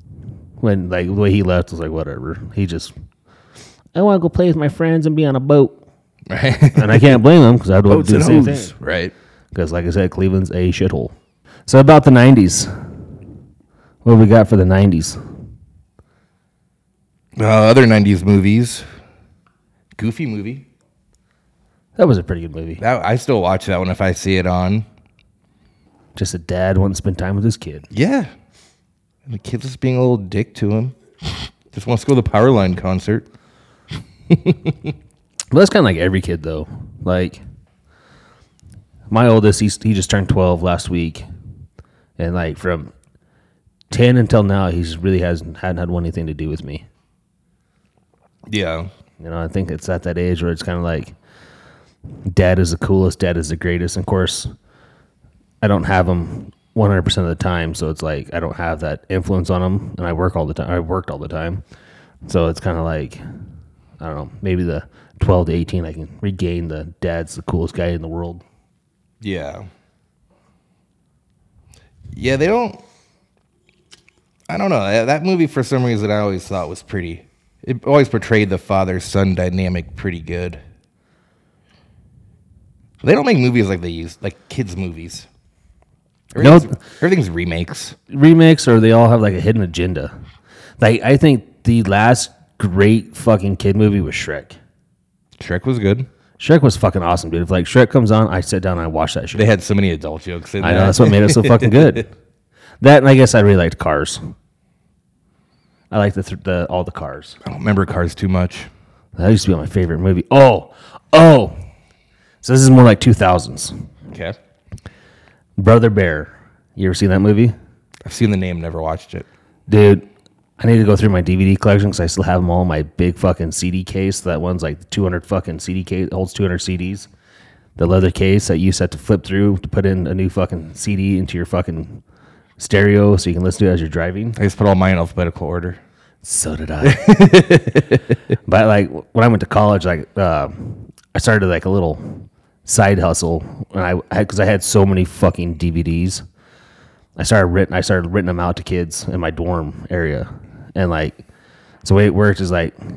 when like the way he left I was like whatever. He just I want to go play with my friends and be on a boat, Right? and I can't blame him because I'd want Boats to do and the same hoes, thing. Right. Because like I said, Cleveland's a shithole. So about the '90s, what we got for the '90s? Uh, other 90s movies. Goofy movie. That was a pretty good movie. That, I still watch that one if I see it on. Just a dad wanting to spend time with his kid. Yeah. And the kid's just being a little dick to him. Just wants to go to the Powerline concert. Well, that's kind of like every kid, though. Like, my oldest, he's, he just turned 12 last week. And, like, from 10 until now, he's really hasn't hadn't had one anything to do with me. Yeah. You know, I think it's at that age where it's kind of like, dad is the coolest, dad is the greatest. And of course, I don't have him 100% of the time. So it's like, I don't have that influence on him. And I work all the time. I worked all the time. So it's kind of like, I don't know, maybe the 12 to 18, I can regain the dad's the coolest guy in the world. Yeah. Yeah, they don't. I don't know. That, that movie, for some reason, I always thought was pretty. It always portrayed the father son dynamic pretty good. They don't make movies like they used, like kids' movies. Everything's, everything's remakes. Remakes, or they all have like a hidden agenda. Like, I think the last great fucking kid movie was Shrek. Shrek was good. Shrek was fucking awesome, dude. If like Shrek comes on, I sit down and I watch that shit. They had so many adult jokes in I there. know that's what made it so fucking good. That and I guess I really liked Cars. I like the, th- the all the Cars. I don't remember Cars too much. That used to be my favorite movie. Oh, oh. So this is more like two thousands. Okay. Brother Bear. You ever seen that movie, I've seen the name, never watched it. dude? I need to go through my DVD collection because I still have them all in my big fucking CD case. That one's like two hundred fucking CD case holds two hundred CDs. The leather case that you used to have to flip through to put in a new fucking CD into your fucking stereo so you can listen to it as you're driving. I just put all mine in alphabetical order. So did I. but like when I went to college, like uh, I started like a little side hustle, and I because I, had so many fucking DVDs, I started written I started renting them out to kids in my dorm area, and like so the way it worked is like